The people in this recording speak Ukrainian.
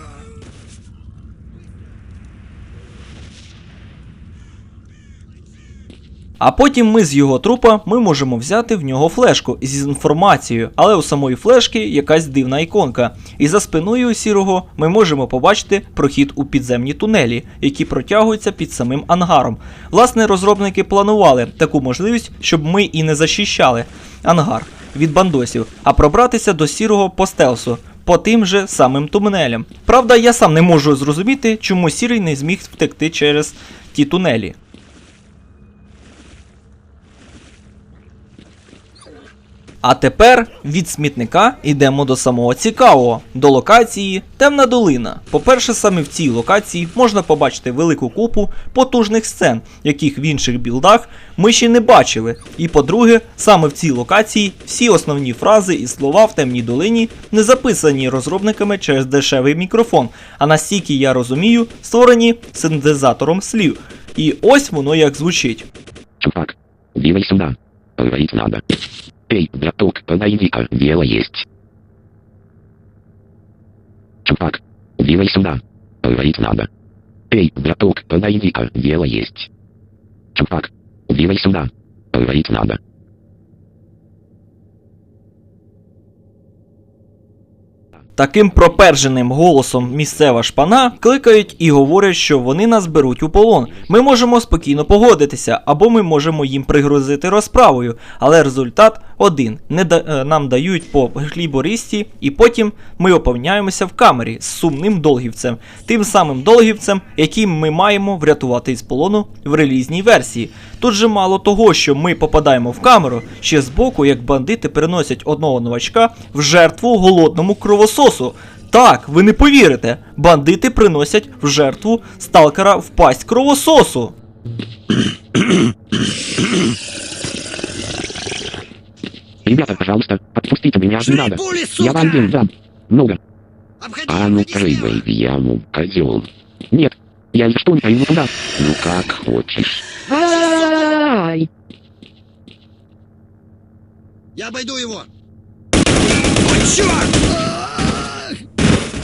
А потім ми з його трупа ми можемо взяти в нього флешку з інформацією, але у самої флешки якась дивна іконка. І за спиною сірого ми можемо побачити прохід у підземні тунелі, які протягуються під самим ангаром. Власне, розробники планували таку можливість, щоб ми і не захищали ангар від бандосів, а пробратися до сірого по стелсу. По тим же самим тунелям. Правда, я сам не можу зрозуміти, чому сірий не зміг втекти через ті тунелі. А тепер від смітника йдемо до самого цікавого, до локації Темна долина. По-перше, саме в цій локації можна побачити велику купу потужних сцен, яких в інших білдах ми ще не бачили. І по-друге, саме в цій локації всі основні фрази і слова в темній долині не записані розробниками через дешевий мікрофон, а настільки я розумію, створені синтезатором слів. І ось воно як звучить. Чувак, делай сюда. Говорить надо. Эй, браток, подойди-ка, дело есть. Чувак, делай сюда. Говорить надо. Эй, браток, подойди-ка, дело есть. Чувак, делай сюда. Говорить надо. Таким проперженим голосом місцева шпана кликають і говорять, що вони нас беруть у полон. Ми можемо спокійно погодитися, або ми можемо їм пригрозити розправою. Але результат один: не да- е, нам дають по хліборісті, і потім ми опиняємося в камері з сумним долгівцем, тим самим долгівцем, яким ми маємо врятувати із полону в релізній версії. Тут же мало того, що ми попадаємо в камеру, ще збоку, як бандити переносять одного новачка в жертву голодному кровососу. Так, ви не повірите, бандити приносять в жертву сталкера в пасть кровососу. Ребята, пожалуйста, отпустите меня, не надо. пули, Я вам денег дам. Много. Обходи А ну прыгай в яму, козел. Нет, я за что не пойму туда. Ну как хочешь. Ай! Я обойду его. Ой, черт!